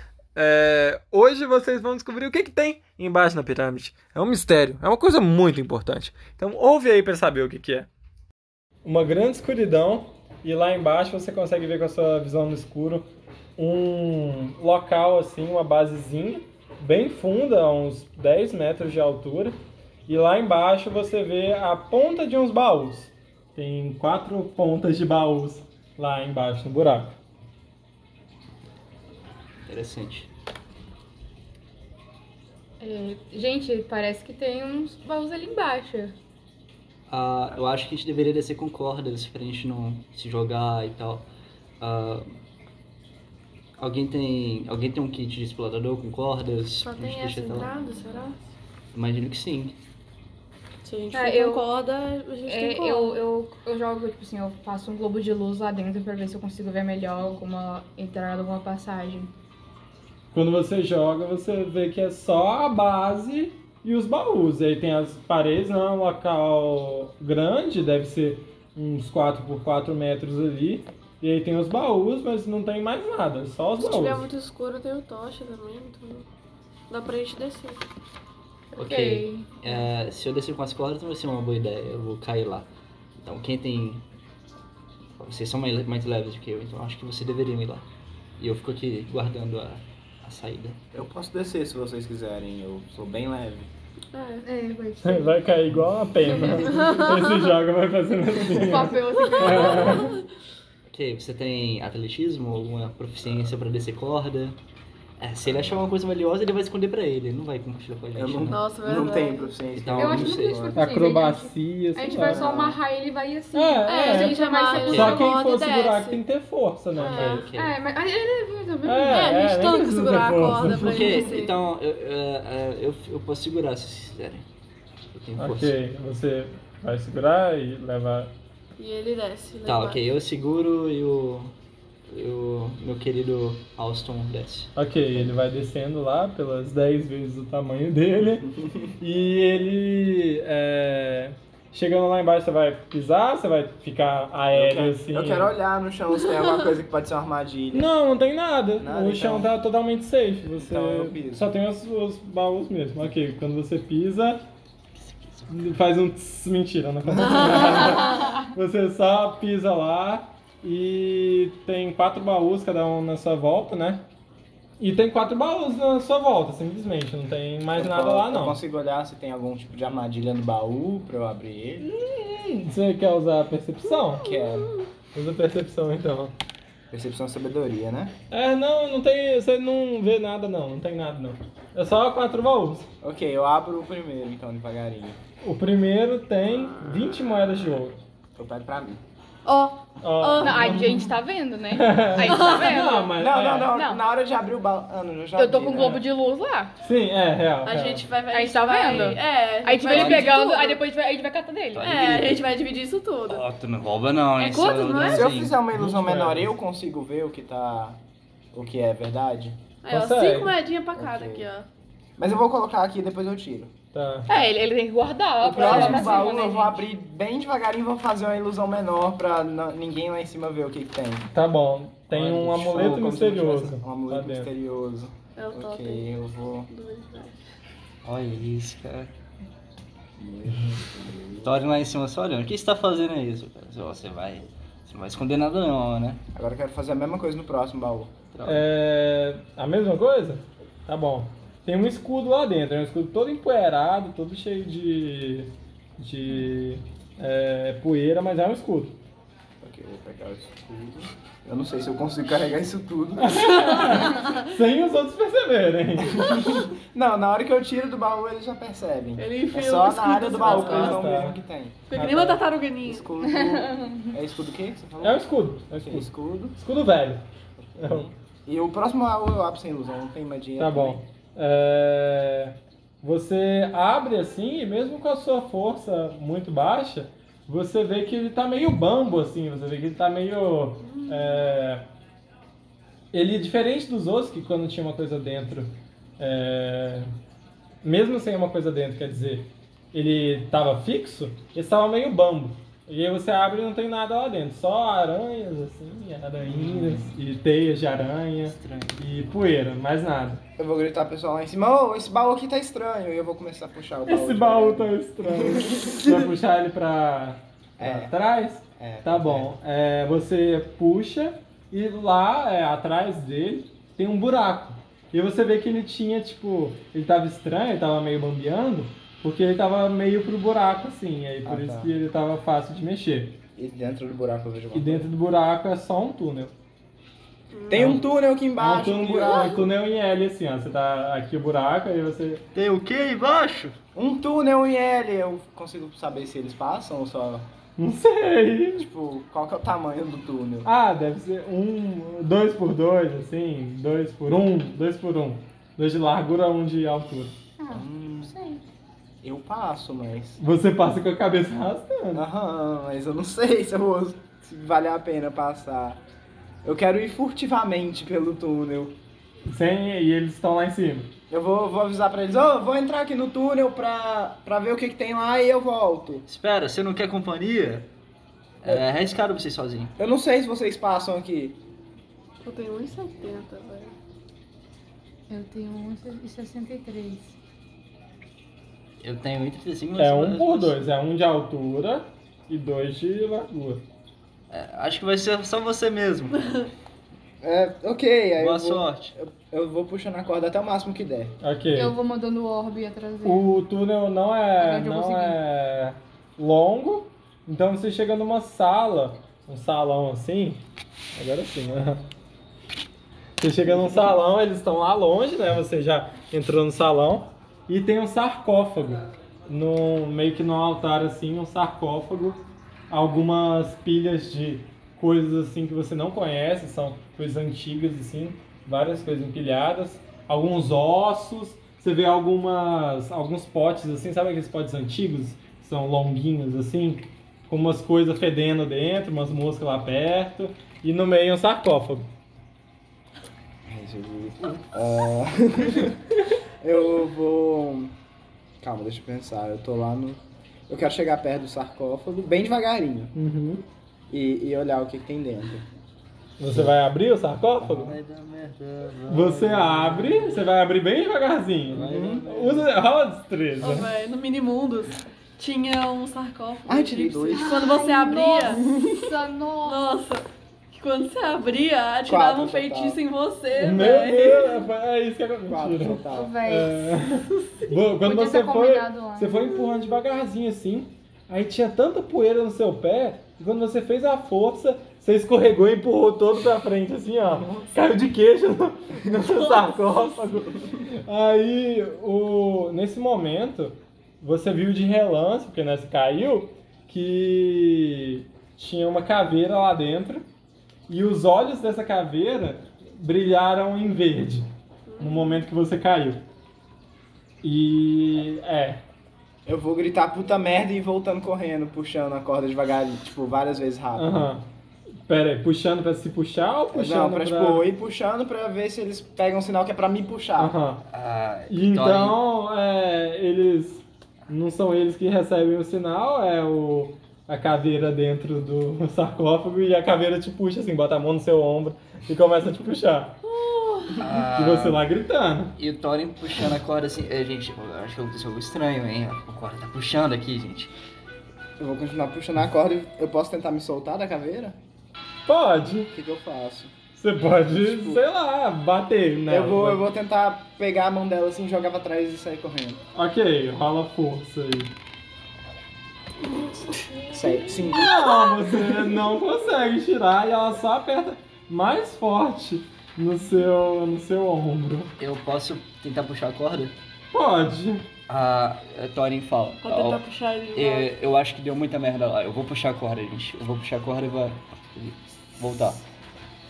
É, Hoje vocês vão descobrir o que, que tem embaixo na pirâmide. É um mistério, é uma coisa muito importante. Então ouve aí pra saber o que, que é. Uma grande escuridão e lá embaixo você consegue ver com a sua visão no escuro um local assim, uma basezinha bem funda, a uns 10 metros de altura. E lá embaixo você vê a ponta de uns baús. Tem quatro pontas de baús lá embaixo no buraco. Interessante. É, gente, parece que tem uns baús ali embaixo. Ah, eu acho que a gente deveria descer com cordas pra gente não se jogar e tal. Ah, alguém tem. Alguém tem um kit de explorador com cordas? Só A Tipo, gente tem deixa essa tá? até lá. entrada, será? É, Imagino que sim. Se a gente Tá, for eu- com corda, a gente É, tem corda. eu, eu, eu jogo, tipo assim, eu faço um globo de luz lá dentro pra ver se eu consigo ver melhor alguma entrada, alguma passagem. Quando você joga, você vê que é só a base e os baús. E aí tem as paredes, não é um local grande, deve ser uns 4 por 4 metros ali. E aí tem os baús, mas não tem mais nada, é só os Se tiver baús. muito escuro, tem o tocha também, então dá pra gente descer. Ok. É, se eu descer com as cordas, não vai ser uma boa ideia. Eu vou cair lá. Então, quem tem. Vocês são mais mais leves do que eu, então acho que você deveria ir lá. E eu fico aqui guardando a, a saída. Eu posso descer se vocês quiserem, eu sou bem leve. É. É, vai ser. Vai cair igual uma pena. Esse joga vai fazendo O assim. Um papel assim. Ok, você tem atletismo, alguma proficiência pra descer corda? É, se ele achar uma coisa valiosa, ele vai esconder pra ele, ele não vai compartilhar com a gente. Eu não, né? Nossa, não verdade. tenho proficiência. Então, é Eu não acho que não sei. tem tipo Acrobacia, A gente sei vai lá. só amarrar ele e vai assim. Ah. É, É, a é. gente vai ser Só Só quem moda for e desce. segurar que tem que ter força, né? É. velho? Ok. É, mas mas ele vai também. É. É, a gente nem tem que precisa segurar a força. corda pra Ok, gente descer. então eu, é, é, eu, eu posso segurar se vocês quiserem. Eu tenho força. Ok, você vai segurar e levar. E ele desce. né, lá Tá, embaixo. ok, eu seguro e o, e o meu querido Alston desce. Ok, ele vai descendo lá pelas 10 vezes o tamanho dele. e ele. é, Chegando lá embaixo, você vai pisar, você vai ficar Eu aéreo quero, assim. eu quero olhar no chão se tem alguma coisa que pode ser uma armadilha. Não, não tem nada. Nada, o então. chão tá totalmente safe. Você Então eu piso. só tem os, os baús mesmo. Ok, quando você pisa, faz um tss, mentira, não faz nada. Você só pisa lá e tem quatro baús cada um na sua volta, né? E tem quatro baús na sua volta, simplesmente. Não tem mais Eu nada po- lá eu não. consigo olhar se tem algum tipo de armadilha no baú pra eu abrir ele. Você quer usar a percepção? Que é Usa a percepção então. percepção e sabedoria, né? É, não, não tem. Você não vê nada não, não tem nada não. É só quatro baús. Ok, eu abro o primeiro então, devagarinho. O primeiro tem 20 moedas de ouro. Eu pego Então, pra mim. Ó, Ó, Não, aí a gente tá vendo, né? Aí tá vendo. Não, mas. Não, é. não, não, Não. Na hora de abrir o baú. Ah, não, eu já Eu tô abri, com um né? globo de luz lá. Sim, é, real. a real. gente vai... Aí a gente tá vai- vendo? É, Aí a gente vai ele dividir pegando, tudo. aí depois a gente vai- a gente vai catar dele. É, a gente vai dividir isso tudo. tu não rouba não, hein? É quanto, Só não é? Se eu fizer uma ilusão Muito menor, bem. eu consigo ver o que tá. o que é verdade? Aí, ó, Consegue. cinco moedinhas pra cada Ok. aqui, ó. Mas eu vou colocar aqui e depois eu tiro. Tá. É, ele, ele tem que guardar. O pra lá pra próximo cima, baú né, eu vou gente? abrir bem devagarinho e vou fazer uma ilusão menor pra na- ninguém lá em cima ver o que, que tem. Tá bom. Tem Olha, um show, amuleto como se eu misterioso. tivesse Um lá amuleto dentro. misterioso. É o top. Ok, eu vou. Olha isso, cara. Tá olhando lá em cima só olhando. O que você tá fazendo aí, seu cara? Você vai. Você não vai esconder nada não, né? Agora eu quero fazer a mesma coisa no próximo baú. É. A mesma coisa? Tá bom. Tem um escudo lá dentro. É um escudo todo empoeirado, todo cheio de. de. é, poeira, mas é um escudo. Ok, eu vou pegar isso tudo. Eu não sei se eu consigo carregar isso tudo. Sem os outros perceberem. não, na hora que eu tiro do baú eles já percebem. Ele enfia É o só na escudo área do nas baú que costas. eles não Ah, tá. veem o que tem. Fica que nem é uma tartaruguinha. Escudo. É escudo o quê? que Você falou? É um escudo. É um Ok, escudo. escudo. Escudo velho. É um- E o próximo baú eu abro sem ilusão, não tem mais dinheiro. Tá bom. É, Você abre assim, e mesmo com a sua força muito baixa, você vê que ele tá meio bambo, assim, você vê que ele tá meio. é, Ele, é diferente dos outros, que quando tinha uma coisa dentro. é, Mesmo sem uma coisa dentro, quer dizer, ele tava fixo, ele estava meio bambo. E aí você abre e não tem nada lá dentro, só aranhas, assim, aranhinhas, e teias de aranha, Estranho. e poeira, mais nada. Eu vou gritar pro pessoal lá em cima, ô, esse baú aqui tá estranho. E eu vou começar a puxar o baú. Esse de baú tá- verdade. tão estranho. Vai puxar ele pra, pra É. trás? É, Tá bom. É, você puxa e lá é, atrás dele tem um buraco. E você vê que ele tinha, tipo, ele tava estranho, ele tava meio bambeando, porque ele tava meio pro buraco, assim. Aí por Ah, isso tá. que ele tava fácil de mexer. E dentro do buraco eu vejo E uma dentro do buraco é só um túnel. Tem um túnel aqui É um embaixo, um, túnel, um buraco. túnel em L, assim, ó. Você tá aqui o buraco, aí você. Tem o que embaixo? Um túnel em L. Eu consigo saber se eles passam ou só. Não sei. Tipo, qual que é o tamanho do túnel? Ah, deve ser um, dois por dois, assim, dois por um, dois por um. Dois de largura, um de altura. Ah, Hum, não sei. eu passo, mas. Você passa com a cabeça arrastando. Aham, mas eu não sei se eu vou. Se vale a pena passar. Eu quero ir furtivamente pelo túnel. Sem, e eles estão lá em cima. Eu vou, vou avisar pra eles, ó, eu vou entrar aqui no túnel pra, pra ver o que, que tem lá e eu volto. Espera, você não quer companhia? É arriscado vocês sozinhos. Eu não sei se vocês passam aqui. Eu tenho 1,70, velho. Eu tenho 1,63. Eu tenho 1,35, mas... É um por dois, é um de altura e dois de largura. É, acho que vai ser só você mesmo. É, ok, aí Boa eu, vou, sorte. eu vou puxando a corda até o máximo que der. Ok. Eu vou mandando o orbe atrás dele. O túnel não é, Onde eu não consegui. é longo, então você chega numa sala, um salão assim. Agora sim, né? Você chega num salão, eles estão lá longe, né? Você já entrou no salão e tem um sarcófago, num, meio que num altar assim, um sarcófago, algumas pilhas de coisas assim que você não conhece, são coisas antigas assim, várias coisas empilhadas, alguns ossos, você vê algumas alguns potes assim, sabe aqueles potes antigos, são longuinhos assim, com umas coisas fedendo dentro, umas moscas lá perto e no meio um sarcófago. É Ai, Jesus. Ah, eu vou. Calma, deixa eu pensar. Eu tô lá no. Eu quero chegar perto do sarcófago, bem devagarinho, e, e olhar o que, que tem dentro. Você vai abrir o sarcófago? Vai dar merda. Você abre, você vai abrir bem devagarzinho. Uhum. Usa, rola a destreza. Ô, velho, no Minimundos tinha um sarcófago. Ai, tirei egípcio dois. que Quando você Ai, abria. Nossa, nossa. Nossa, que quando você abria, atirava Quatro tá. um total. feitiço em você, Meu velho. Deus, é isso que aconteceu. Quatro Mentira. Ô, total. véi. É, bom, Quando Podia você ter foi, combinado antes. você foi empurrando devagarzinho assim, aí tinha tanta poeira no seu pé, e quando você fez a força, você escorregou e empurrou todo pra frente, assim, ó. Caiu de queijo no, no seu sarcófago. Aí, o, nesse momento, você viu de relance, porque né, você caiu, que tinha uma caveira lá dentro, e os olhos dessa caveira brilharam em verde no momento que você caiu. E é, Eu vou gritar puta merda e voltando correndo, puxando a corda devagarinho, tipo, várias vezes rápido. aham. Pera aí, puxando pra se puxar ou puxando Não, pra, tipo, eu ir puxando pra ver se eles pegam um sinal que é pra me puxar. Aham. Ah, E então, é, eles não são eles que recebem o sinal, é o a caveira dentro do sarcófago e a caveira te puxa assim, bota a mão no seu ombro e começa a te puxar. E Ah. você lá gritando. ah, E o Thorin puxando a corda assim. É, gente, eu acho que aconteceu algo estranho, hein? A corda tá puxando aqui, gente. Eu vou continuar puxando a corda e eu posso tentar me soltar da caveira? Pode. O que, que eu faço? Você pode, Tipo- sei lá, bater, né? eu, vou, eu vou tentar pegar a mão dela assim, jogar pra trás e sair correndo. Ok, rola força aí. Sei, sim. Não, você não consegue tirar e ela só aperta mais forte no seu, no seu ombro. Eu posso tentar puxar a corda? Pode. Ah, Thorin fala. Ah, Vou ó, tentar puxar ele de é. volta. É, eu, eu acho que deu muita merda lá. Eu vou puxar a corda, gente. Eu vou puxar a corda e vai. Voltar.